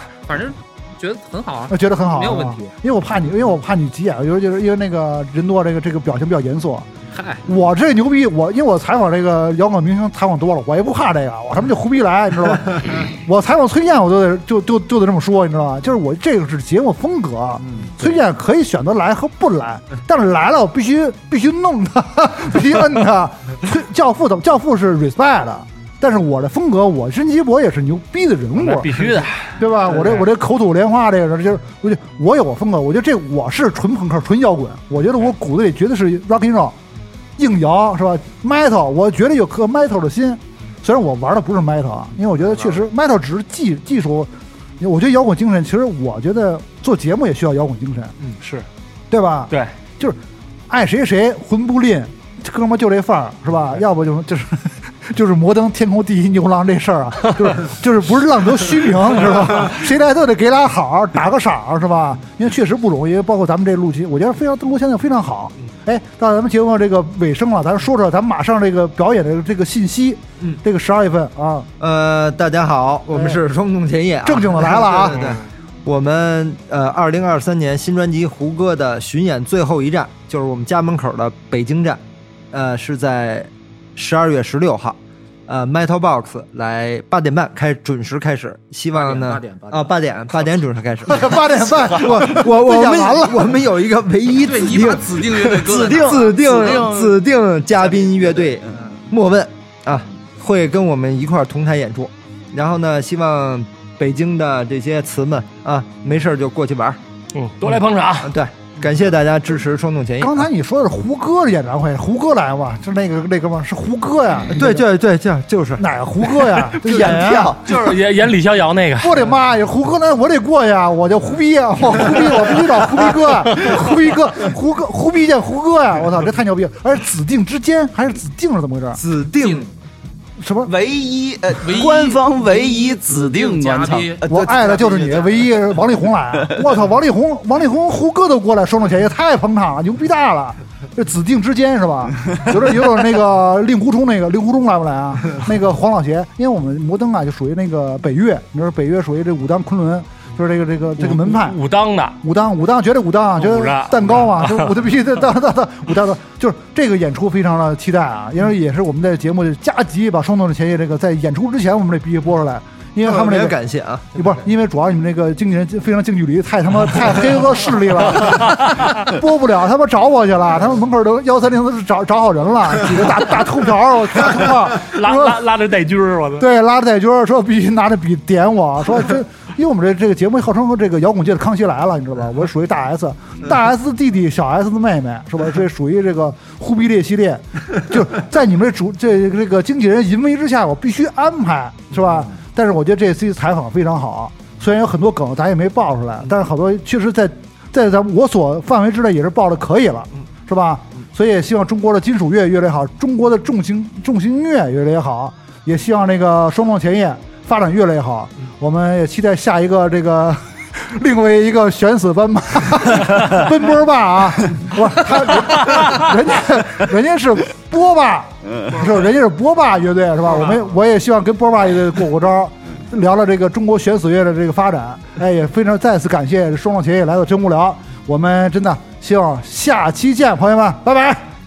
反正觉得很好 啊我。 觉得很好，没有是吧问题因为我怕你，因为我怕你急眼，我觉得就是因为那个人多，这个这个表情比较严肃。嗨，我这牛逼，我因为我采访这个摇滚明星采访多了，我也不怕这个，我他妈就胡逼来，你知道吧？我采访崔健，我都得就就就得这么说，你知道吧？就是我这个是节目风格，啊崔健可以选择来和不来，但是来了我必须必须弄他， 必须摁他。崔教父怎么？教父是 respect 的，但是我的风格，我申基博也是牛逼的人物，那必须的，对吧？我这我这口吐莲花这个人，就是我就我有我风格，我觉得这我是纯朋克、纯摇滚，我觉得我骨子里绝对是 rock and roll，硬摇是吧？metal，我绝对有颗 metal 的心，虽然我玩的不是 metal 啊，因为我觉得确实 metal 只是技技术，我觉得摇滚精神，其实我觉得做节目也需要摇滚精神，嗯，是对吧？对，就是爱谁谁魂不吝，这哥们儿就这范儿是吧？要不就是 就是。就是摩登天空第一牛郎这事儿啊，就是 就是不是浪得虚名，你知道吧？谁来都得给俩好，打个赏是吧？因为确实不容易，包括咱们这录期，我觉得非常录现在非常好。哎，到咱们节目这个尾声了，咱说说咱们马上这个表演的这个信息。嗯，这个十二月份啊，呃，大家好，我们是冲动前夜、啊，正经的来了啊 对对对，我们呃，二零二三年新专辑《胡歌》的巡演最后一站就是我们家门口的北京站，呃，是在十二月十六号，呃，Metal Box 来八点半开准时开始，希望呢8点8点啊八点八点准时开始。八点半，我我我讲们完了我们有一个唯一对指你定把指定乐队搁指在哪定指儿定指定嘉宾乐队莫问啊，会跟我们一块儿同台演出。然后呢，希望北京的这些词们啊，没事儿就过去玩儿嗯，多来捧场。啊。对，感谢大家支持冲动前夜。啊刚才你说的是胡歌的演唱会，胡歌来吗？是那个那哥们儿是胡歌呀？对对对，这就是哪个胡歌 呀？这演哎员啊演票，就是演演李逍遥那个， 我的妈呀，胡歌那我得过呀，我叫胡逼呀，我胡逼，我必须找胡逼哥，胡逼哥，胡歌，胡逼见胡歌呀，我操，这太牛逼了！而且指定之间还是指定是怎么回事？指定什么？唯一呃唯一官方唯一指定暖场嘉宾，呃我爱的就是你对，唯一王力宏来，我操，王力宏，王力宏胡歌都过来收了钱，也太捧场了，牛逼大了。这指定之间是吧？有点有点那个令狐冲那个令狐冲来不来啊？那个黄老邪，因为我们摩登啊就属于那个北岳，你说北岳属于这武当昆仑，就是这个这个这个门派。武当的，武当，武当绝对武当啊，绝武对当蛋糕啊，就是武当必须得当当当武当的，就是这个演出非常的期待啊，因为也是我们在节目加急把双总的前夜这个在演出之前我们这必须播出来，因为他们特这别个感谢啊，不是，因为主要你们这个经纪人非常近距离，太他妈太黑恶势力了， 播不了，他们找我去了，他们门口都幺三零都找找好人了，几个大大秃瓢， 我 大秃瓢，拉说拉拉着带军儿，我操！对，拉着戴军儿说必须拿着笔点我，说这，因为我们这这个节目号称这个摇滚界的康熙来了，你知道吧？我属于大 S，大 S 弟弟，小 S 的妹妹，是吧？这属于这个忽必烈系列，就是在你们这主这这个经纪人淫威之下，我必须安排，是吧？但是我觉得这次采访非常好，虽然有很多梗咱也没爆出来，但是好多确实在在咱们我所范围之内也是爆的可以了，是吧？所以也希望中国的金属乐越来越好，中国的重型重型音乐越来越好，也希望那个双梦前夜发展越来越好。我们也期待下一个这个 另为一个悬死奔马奔波霸啊，不，他人家人家是波霸，是人家是波霸乐队是吧？我们我也希望跟波霸乐队过过招。聊了这个中国悬死乐的这个发展，哎，也非常再次感谢双梦前夜来到真无聊，我们真的希望下期见，朋友们，拜拜。